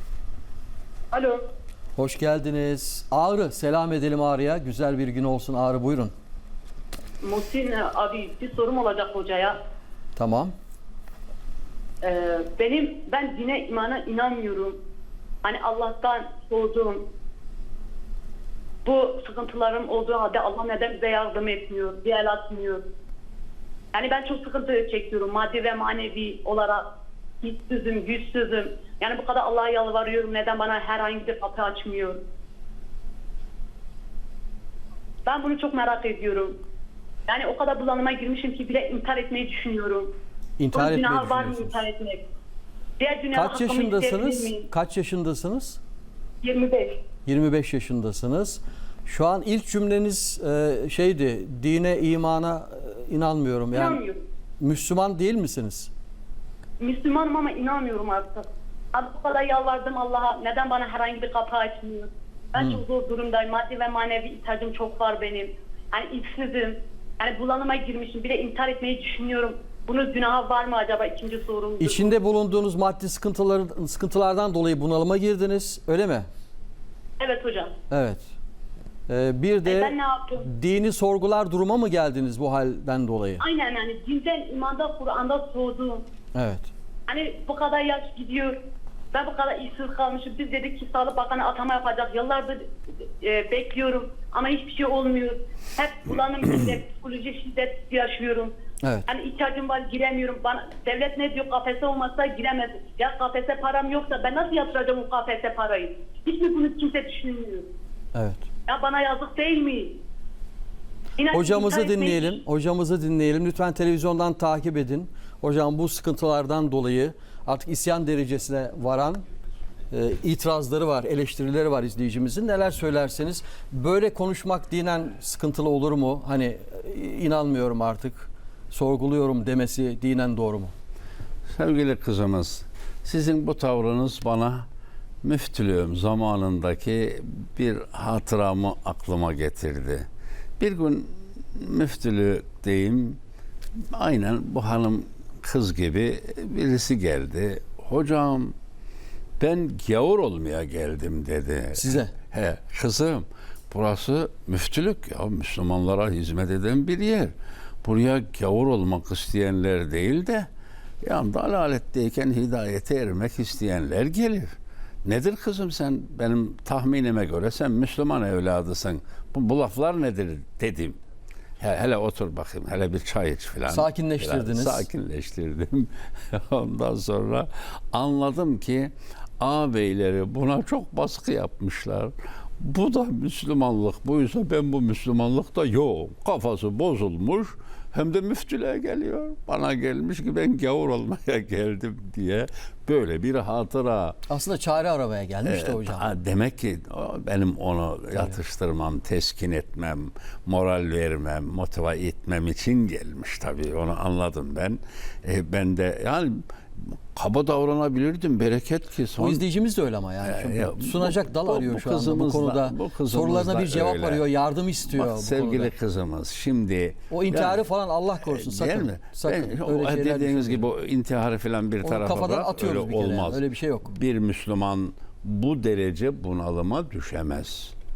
Alo. Hoş geldiniz. Ağrı. Selam edelim Ağrı'ya. Güzel bir gün olsun Ağrı. Buyurun. Muhsin abi bir sorum olacak hocaya. Tamam. Ee, benim ben dine imana inanmıyorum. Hani Allah'tan soğudum. Bu sıkıntılarım olduğu halde Allah neden bize yardım etmiyor, bir el atmıyor. Yani ben çok sıkıntı çekiyorum maddi ve manevi olarak. Güçsüzüm, güçsüzüm. Yani bu kadar Allah'a yalvarıyorum. Neden bana herhangi bir kapı açmıyor? Ben bunu çok merak ediyorum. Yani o kadar bulanıma girmişim ki bile intihar etmeyi düşünüyorum. İntihar etmeyi günahı var mı intihar etmek? Diğer Kaç yaşındasınız? Kaç yaşındasınız? 25. 25 yaşındasınız. Şu an ilk cümleniz e, şeydi. Dine, imana e, inanmıyorum. Yani İnanmıyorum. Müslüman değil misiniz? Müslümanım ama inanmıyorum artık. Abi bu kadar yalvardım Allah'a. Neden bana herhangi bir kapı açmıyor? Ben çok zor durumdayım. Maddi ve manevi ihtiyacım çok var benim. Yani işsizim. Yani bulanıma girmişim. Bir de intihar etmeyi düşünüyorum. Bunun günahı var mı acaba? İkinci sorum. İçinde bulunduğunuz maddi sıkıntıların sıkıntılardan dolayı bunalıma girdiniz. Öyle mi? Evet hocam. Evet. Ee, bir de E ben ne yaptım? dini sorgular duruma mı geldiniz bu halden dolayı? Aynen yani dinden, imanda, Kur'an'da soğudum. Evet. Hani bu kadar yaş gidiyor. Ben bu kadar işsiz kalmışım. Biz dedik ki Sağlık Bakanı atama yapacak. Yıllardır e, bekliyorum ama hiçbir şey olmuyor. Hep bulanım şiddet, psikolojik şiddet yaşıyorum. Evet. Hani ihtiyacım var giremiyorum. Bana, devlet ne diyor kafese olmazsa giremez. Ya kafese param yoksa ben nasıl yatıracağım o kafese parayı? Hiç mi bunu kimse düşünmüyor? Evet. Ya bana yazık değil mi? İnan- Hocamızı dinleyelim. Hocamızı dinleyelim. Lütfen televizyondan takip edin. Hocam bu sıkıntılardan dolayı artık isyan derecesine varan e, itirazları var, eleştirileri var izleyicimizin. Neler söylerseniz böyle konuşmak dinen sıkıntılı olur mu? Hani e, inanmıyorum artık, sorguluyorum demesi dinen doğru mu? Sevgili kızımız, sizin bu tavrınız bana müftülüğüm zamanındaki bir hatıramı aklıma getirdi. Bir gün müftülükteyim. Aynen bu hanım kız gibi birisi geldi. Hocam ben gavur olmaya geldim dedi. Size. He, kızım burası müftülük ya Müslümanlara hizmet eden bir yer. Buraya gavur olmak isteyenler değil de yani dalaletteyken hidayete ermek isteyenler gelir. Nedir kızım sen benim tahminime göre sen Müslüman evladısın. Bu, bu laflar nedir dedim. He- hele otur bakayım hele bir çay iç filan. Sakinleştirdiniz. Filan. Sakinleştirdim. Ondan sonra anladım ki ağabeyleri buna çok baskı yapmışlar. Bu da Müslümanlık buysa ben bu Müslümanlıkta yok. Kafası bozulmuş. Hem de müftülüğe geliyor. Bana gelmiş ki ben gavur olmaya geldim diye böyle bir hatıra. Aslında çare aramaya gelmişti Ee, hocam. Demek ki benim onu yatıştırmam, teskin etmem, moral vermem, motive etmem için gelmiş tabii. Onu anladım ben. Ee, ben de yani kaba davranabilirdim. Bereket ki son Bu izleyicimiz de öyle ama yani. Çünkü ya, bu- sunacak dal bu- arıyor bu şu anda bu konuda. bu Sorularına bir cevap öyle. arıyor, yardım istiyor Bak, bu sevgili konuda. kızımız şimdi O intiharı yani- falan Allah korusun sakın. Değil mi? Sakın. Ben, öyle o dediğiniz gibi o intiharı falan bir Onu tarafa kafadan bırak, atıyoruz öyle bir kere yani. olmaz. Öyle bir şey yok. Bir Müslüman bu derece bunalıma düşemez.